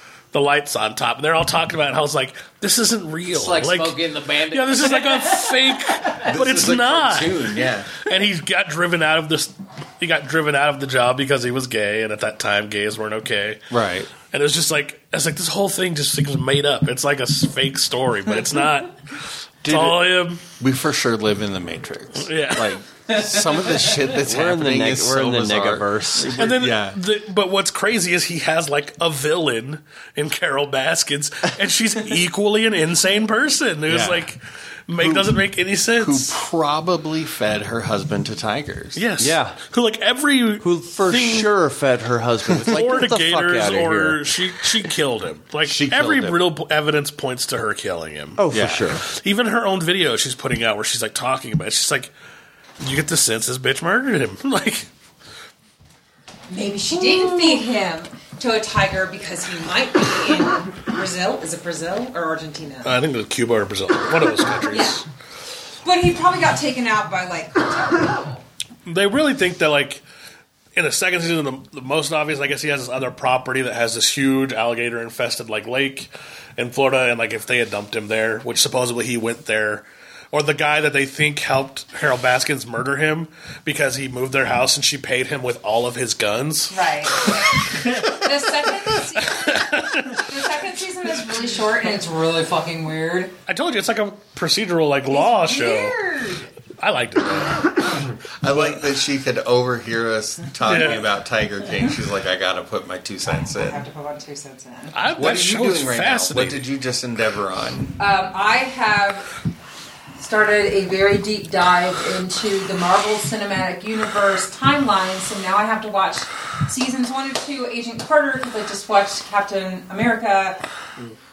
The lights on top, and they're all talking about how it's like this isn't real. It's like, smoking the bandit. Yeah, this is like a fake, but This it's is a not. Cartoon, yeah. And he got driven out of this. He got driven out of the job because he was gay, and at that time, gays weren't okay. Right. And it was just like it's like this whole thing just seems made up. It's like a s- fake story, but it's not. it's all him. We for sure live in the Matrix. Yeah. Like some of the shit that's We're in the happening neg- is we're so in the bizarre. negaverse. And then, Yeah. the, but what's crazy is he has like a villain in Carol Baskins, and she's equally an insane person. It was Yeah. like make doesn't make any Who sense. probably fed her husband to tigers? yes, Yeah. Who like every Who for thing- sure fed her husband? It's like, or get to the fuck Gators, out of or here. she she killed him. Like She killed every him. real p- evidence points to her killing him. Oh, for Yeah. sure. Even her own video she's putting out where she's like talking about it, she's like, you get the sense this bitch murdered him. Like, Maybe she did feed him to a tiger because he might be in Brazil. Is it Brazil or Argentina? I think it was Cuba or Brazil, one of those countries. but he probably got taken out by like. They really think that like in the second season, the, the most obvious, I guess, he has this other property that has this huge alligator infested like lake in Florida, and like if they had dumped him there, which supposedly he went there. Or the guy that they think helped Harold Baskins murder him because he moved their house and she paid him with all of his guns. Right. the second season, the second season is really short and it's really fucking weird. I told you it's like a procedural like law show. Weird. I liked it. though. I like that she could overhear us talking Yeah. about Tiger King. She's like, I gotta put my two cents I in. have to put on two cents in. Um, I, What that are you show is doing right now? What fascinating. did you just endeavor on? Um, I have started a very deep dive into the Marvel Cinematic Universe timeline, so now I have to watch seasons one and two, Agent Carter, because I just watched Captain America.